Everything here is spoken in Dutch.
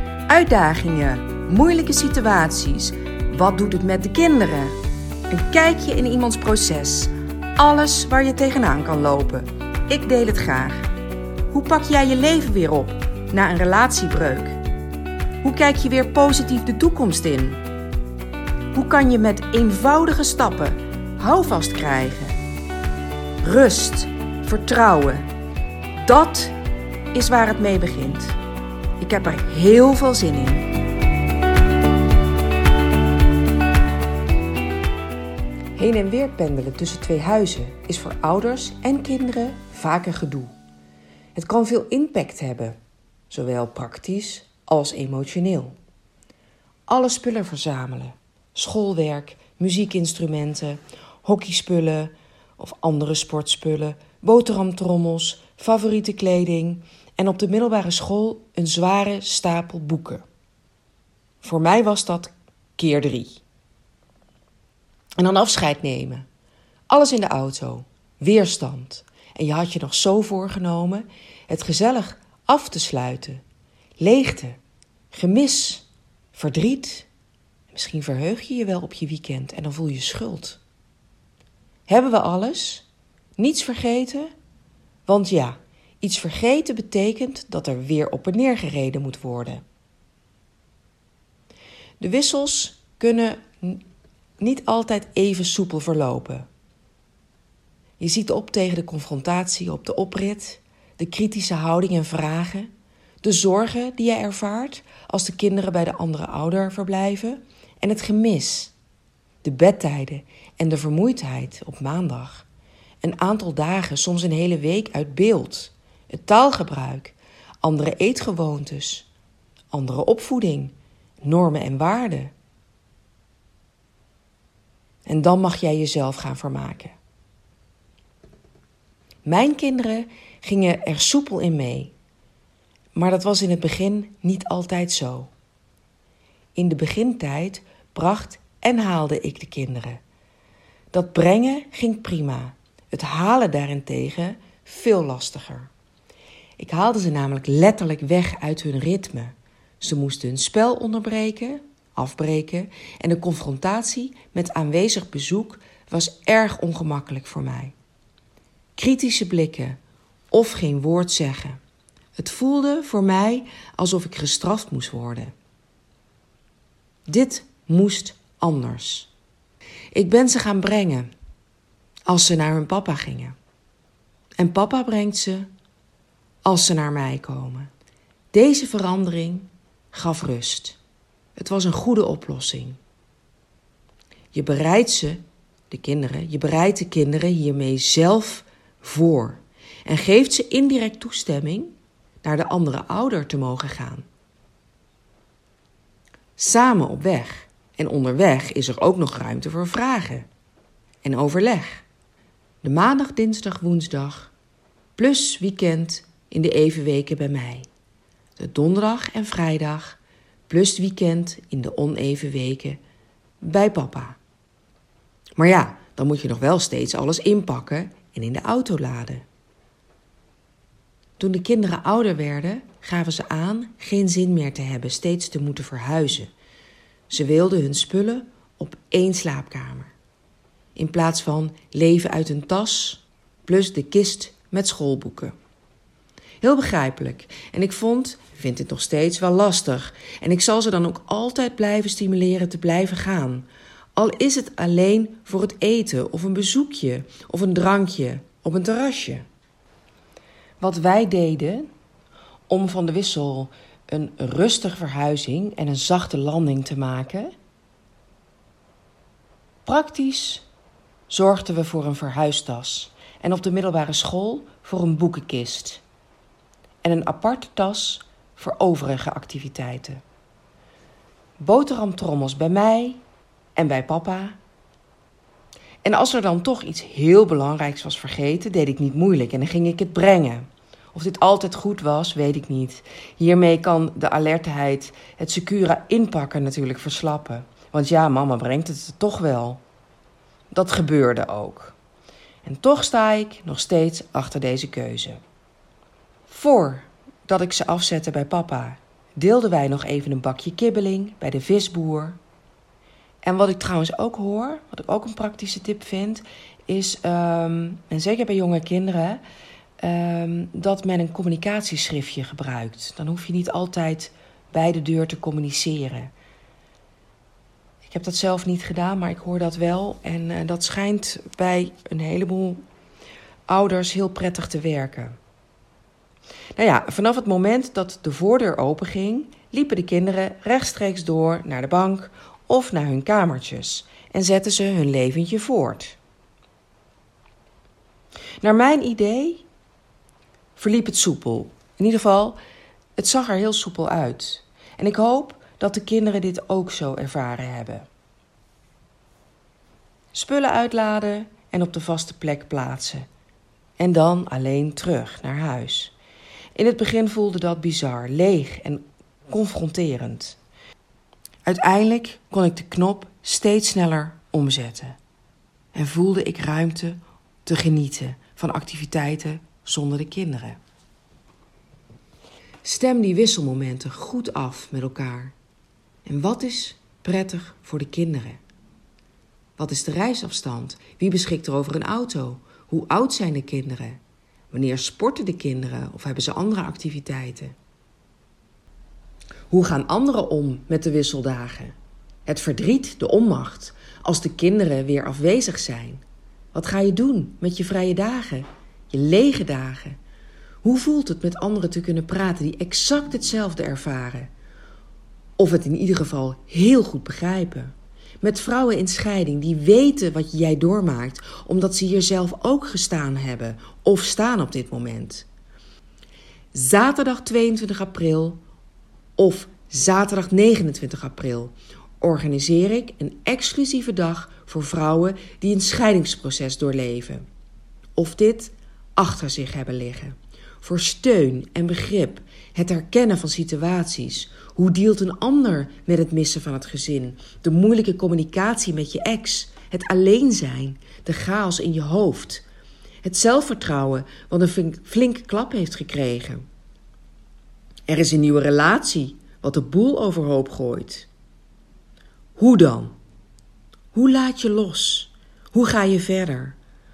Uitdagingen, moeilijke situaties, wat doet het met de kinderen? Een kijkje in iemands proces, alles waar je tegenaan kan lopen. Ik deel het graag. Hoe pak jij je leven weer op na een relatiebreuk? Hoe kijk je weer positief de toekomst in? Hoe kan je met eenvoudige stappen houvast krijgen? Rust, vertrouwen. Dat is waar het mee begint. Ik heb er heel veel zin in. Heen en weer pendelen tussen twee huizen is voor ouders en kinderen vaak een gedoe. Het kan veel impact hebben, zowel praktisch als emotioneel. Alle spullen verzamelen schoolwerk, muziekinstrumenten, hockeyspullen of andere sportspullen, boterhamtrommels, favoriete kleding en op de middelbare school een zware stapel boeken. Voor mij was dat keer drie. En dan afscheid nemen. Alles in de auto. Weerstand. En je had je nog zo voorgenomen het gezellig af te sluiten. Leegte, gemis, verdriet, Misschien verheug je je wel op je weekend en dan voel je schuld. Hebben we alles? Niets vergeten? Want ja, iets vergeten betekent dat er weer op en neer gereden moet worden. De wissels kunnen niet altijd even soepel verlopen. Je ziet op tegen de confrontatie op de oprit, de kritische houding en vragen, de zorgen die je ervaart als de kinderen bij de andere ouder verblijven en het gemis, de bedtijden en de vermoeidheid op maandag. Een aantal dagen, soms een hele week uit beeld. Het taalgebruik, andere eetgewoontes, andere opvoeding, normen en waarden. En dan mag jij jezelf gaan vermaken. Mijn kinderen gingen er soepel in mee. Maar dat was in het begin niet altijd zo. In de begintijd bracht en haalde ik de kinderen. Dat brengen ging prima. Het halen daarentegen veel lastiger. Ik haalde ze namelijk letterlijk weg uit hun ritme. Ze moesten hun spel onderbreken, afbreken en de confrontatie met aanwezig bezoek was erg ongemakkelijk voor mij. Kritische blikken of geen woord zeggen. Het voelde voor mij alsof ik gestraft moest worden. Dit moest anders. Ik ben ze gaan brengen als ze naar hun papa gingen. En papa brengt ze als ze naar mij komen. Deze verandering gaf rust. Het was een goede oplossing. Je bereidt ze, de kinderen, je bereidt de kinderen hiermee zelf voor en geeft ze indirect toestemming naar de andere ouder te mogen gaan. Samen op weg en onderweg is er ook nog ruimte voor vragen en overleg. De maandag, dinsdag, woensdag, plus weekend in de evenweken bij mij. De donderdag en vrijdag, plus weekend in de oneven weken bij papa. Maar ja, dan moet je nog wel steeds alles inpakken en in de auto laden. Toen de kinderen ouder werden, gaven ze aan geen zin meer te hebben steeds te moeten verhuizen ze wilden hun spullen op één slaapkamer. In plaats van leven uit een tas plus de kist met schoolboeken. Heel begrijpelijk. En ik vond, vind dit nog steeds wel lastig. En ik zal ze dan ook altijd blijven stimuleren te blijven gaan. Al is het alleen voor het eten of een bezoekje of een drankje op een terrasje. Wat wij deden om van de wissel een rustige verhuizing en een zachte landing te maken. Praktisch zorgden we voor een verhuistas en op de middelbare school voor een boekenkist. En een aparte tas voor overige activiteiten. Boterhamtrommels bij mij en bij papa. En als er dan toch iets heel belangrijks was vergeten, deed ik niet moeilijk en dan ging ik het brengen. Of dit altijd goed was, weet ik niet. Hiermee kan de alertheid het Secura inpakken natuurlijk verslappen. Want ja, mama brengt het toch wel. Dat gebeurde ook. En toch sta ik nog steeds achter deze keuze. Voordat ik ze afzette bij papa, deelden wij nog even een bakje kibbeling bij de visboer. En wat ik trouwens ook hoor, wat ik ook een praktische tip vind, is, ehm, en zeker bij jonge kinderen, um, dat men een communicatieschriftje gebruikt. Dan hoef je niet altijd bij de deur te communiceren. Ik heb dat zelf niet gedaan, maar ik hoor dat wel. En uh, dat schijnt bij een heleboel ouders heel prettig te werken. Nou ja, vanaf het moment dat de voordeur openging, liepen de kinderen rechtstreeks door naar de bank of naar hun kamertjes en zetten ze hun leventje voort. Naar mijn idee verliep het soepel. In ieder geval, het zag er heel soepel uit. En ik hoop dat de kinderen dit ook zo ervaren hebben. Spullen uitladen en op de vaste plek plaatsen. En dan alleen terug naar huis. In het begin voelde dat bizar, leeg en confronterend. Uiteindelijk kon ik de knop steeds sneller omzetten en voelde ik ruimte te genieten van activiteiten zonder de kinderen. Stem die wisselmomenten goed af met elkaar. En wat is prettig voor de kinderen? Wat is de reisafstand? Wie beschikt er over een auto? Hoe oud zijn de kinderen? Wanneer sporten de kinderen of hebben ze andere activiteiten? Hoe gaan anderen om met de wisseldagen? Het verdriet, de onmacht, als de kinderen weer afwezig zijn. Wat ga je doen met je vrije dagen, je lege dagen? Hoe voelt het met anderen te kunnen praten die exact hetzelfde ervaren? Of het in ieder geval heel goed begrijpen. Met vrouwen in scheiding die weten wat jij doormaakt, omdat ze hier zelf ook gestaan hebben of staan op dit moment. Zaterdag 22 april of zaterdag 29 april organiseer ik een exclusieve dag voor vrouwen die een scheidingsproces doorleven. Of dit achter zich hebben liggen. Voor steun en begrip, het herkennen van situaties. Hoe deelt een ander met het missen van het gezin? De moeilijke communicatie met je ex, het alleen zijn, de chaos in je hoofd. Het zelfvertrouwen wat een flinke klap heeft gekregen. Er is een nieuwe relatie wat de boel overhoop gooit. Hoe dan? Hoe laat je los? Hoe ga je verder?